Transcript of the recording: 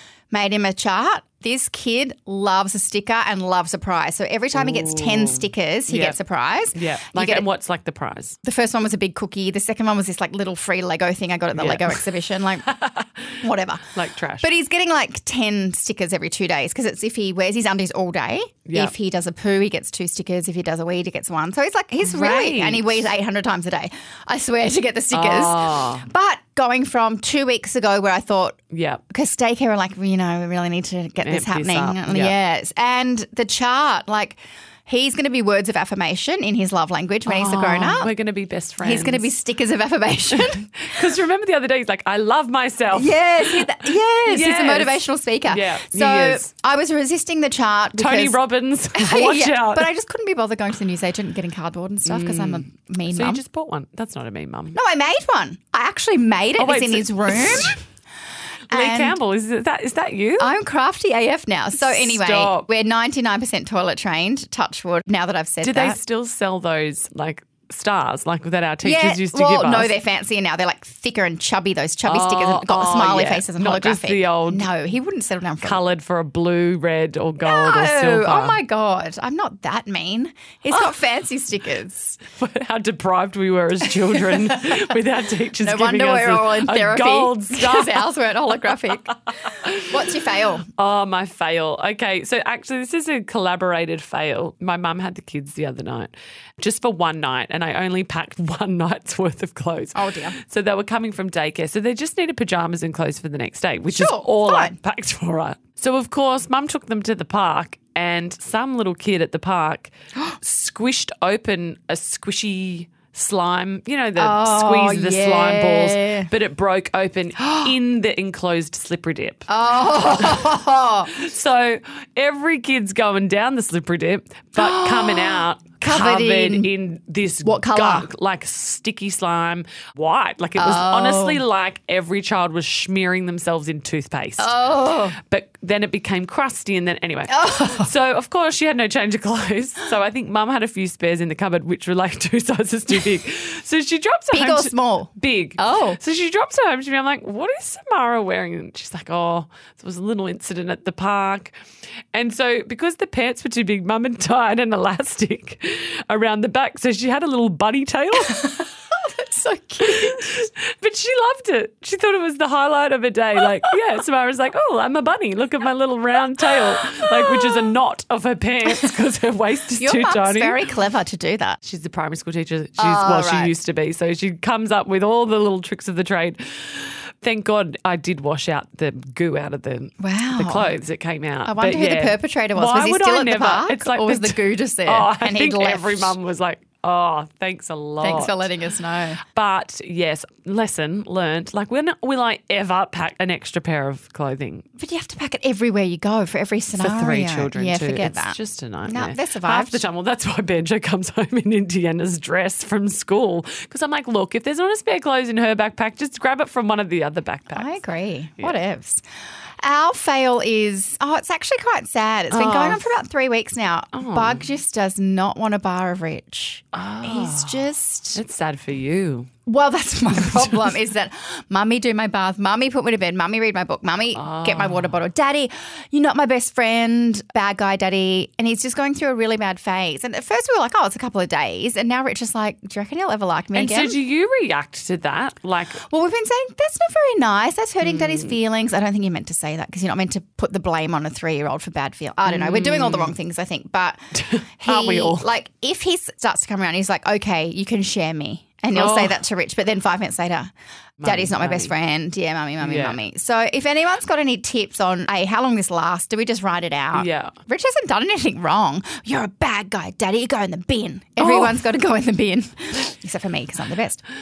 made him a chart. This kid loves a sticker and loves a prize. So every time he gets ten stickers, he Yep. gets a prize. yeah. You Like, get and a- what's like the prize? the first one was a big cookie. The second one was this like little free Lego thing I got at the Yeah. Lego exhibition, like whatever. Like trash. But he's getting like 10 stickers every two days because it's if he wears his undies all day. Yeah. If he does a poo, he gets two stickers. If he does a wee, he gets one. So he's like, he's really, Right. and he wees 800 times a day, I swear, to get the stickers. Ah. But going from two weeks ago where I thought, yeah. because daycare are like, you know, we really need to get this Amp this happening. up, yeah. Yes. And the chart, like, he's going to be words of affirmation in his love language when he's a grown up. Oh, We're going to be best friends. He's going to be stickers of affirmation. Because remember the other day, he's like, I love myself. yes, he- th- yes, he's a Yes. motivational speaker. Yeah, he so is. I was resisting the chart. Because, Tony Robbins, watch Yeah, out. But I just couldn't be bothered going to the newsagent and getting cardboard and stuff because I'm a mean Mm. so you mum. just bought one. That's not a mean mum. no, I made one. I actually made it. Oh, wait, it's in so- his room. Lee And- Campbell, is that is that you? I'm crafty AF now. So anyway, Stop. we're 99% toilet trained. Touch wood. Now that I've said Do that. they still sell those like stars like that our teachers used to well, give us? no, they're fancier now. They're like thicker and chubby. Those chubby Oh, stickers and got oh, smiley yeah. faces and Not holographic. just the old no, he wouldn't settle down for a coloured for a blue, red, or gold or Oh, silver. oh my god! I'm not that mean. He's got fancy stickers. How deprived we were as children with our teachers. No giving wonder us we're a- all in a therapy. Gold star. because ours weren't holographic. What's your fail? Oh, my fail. Okay, so actually, this is a collaborated fail. My mum had the kids the other night, just for one night, and I only packed one night's worth of clothes. Oh, dear. So they were coming from daycare, so they just needed pajamas and clothes for the next day, which is Sure, all fine. I packed for her. So of course, mum took them to the park, and some little kid at the park squished open a squishy. Slime, you know, the squeeze the slime Oh, yeah. balls, but it broke open in the enclosed slippery dip. So every kid's going down the slippery dip, but coming out Covered in- this What colour? Oh. gunk, like sticky slime, white. Like it was honestly like every child was smearing themselves in toothpaste. Oh. But then it became crusty and then anyway. Oh. So of course she had no change of clothes. So I think mum had a few spares in the cupboard which were like two sizes too big. So she drops her Big home or to- small? Big. Oh. So she drops her home to me. I'm like, what is Samara wearing? And she's like, oh, there was a little incident at the park. And so because the pants were too big, mum had tied an elastic around the back. So she had a little bunny tail. That's so cute. but she loved it. She thought it was the highlight of her day. Like, yeah, Samara's like, oh, I'm a bunny. Look at my little round tail, like, which is a knot of her pants because her waist is Your too mum's tiny. very clever to do that. She's the primary school teacher. She's Oh, well, right. she used to be. So she comes up with all the little tricks of the trade. Thank God I did wash out the goo out of the Wow. the clothes that came out. I wonder But who the yeah. perpetrator was. Why was he would still I at never? the park? It's like or was the t- goo just there? Oh, I and think he'd left? every mum was like, "Oh, thanks a lot. Thanks for letting us know. But yes, lesson learnt. Like when will I ever pack an extra pair of clothing But you have to pack it everywhere you go for every for scenario. three children Yeah, too? forget it's that. just a nightmare. they survived. Half the time. Well, that's why Benjo comes home in Indiana's dress from school because I'm like, look, if there's not a spare clothes in her backpack, just grab it from one of the other backpacks. I agree. What ifs? Our fail is oh, it's actually quite sad. It's been going on for about three weeks now. Bug just does not want a bar of rich. He's just It's sad for you. well, that's my problem is that mummy do my bath, mummy put me to bed, mummy read my book, mummy get my Ah. water bottle, daddy, you're not my best friend, bad guy, daddy. And he's just going through a really bad phase. And at first we were like, oh, it's a couple of days, and now Rich is like, do you reckon he'll ever like me And again? so, do you react to that? Like, Well, we've been saying that's not very nice. That's hurting daddy's Hmm. feelings. I don't think you meant to say that because you're not meant to put the blame on a three year old for bad feel. I don't know. We're doing all the wrong things, I think. But he, Hmm. Aren't we all? like, if he starts to come around, he's like, okay, you can share me. And he'll Oh. say that to Rich. But then five minutes later, daddy's not my best friend. Yeah, mummy, mummy, Yeah. mummy. So if anyone's got any tips on, hey, how long this lasts, do we just write it out? Yeah. Rich hasn't done anything wrong. You're a bad guy, daddy. You go in the bin. Oh. Everyone's got to go in the bin, except for me because I'm the best.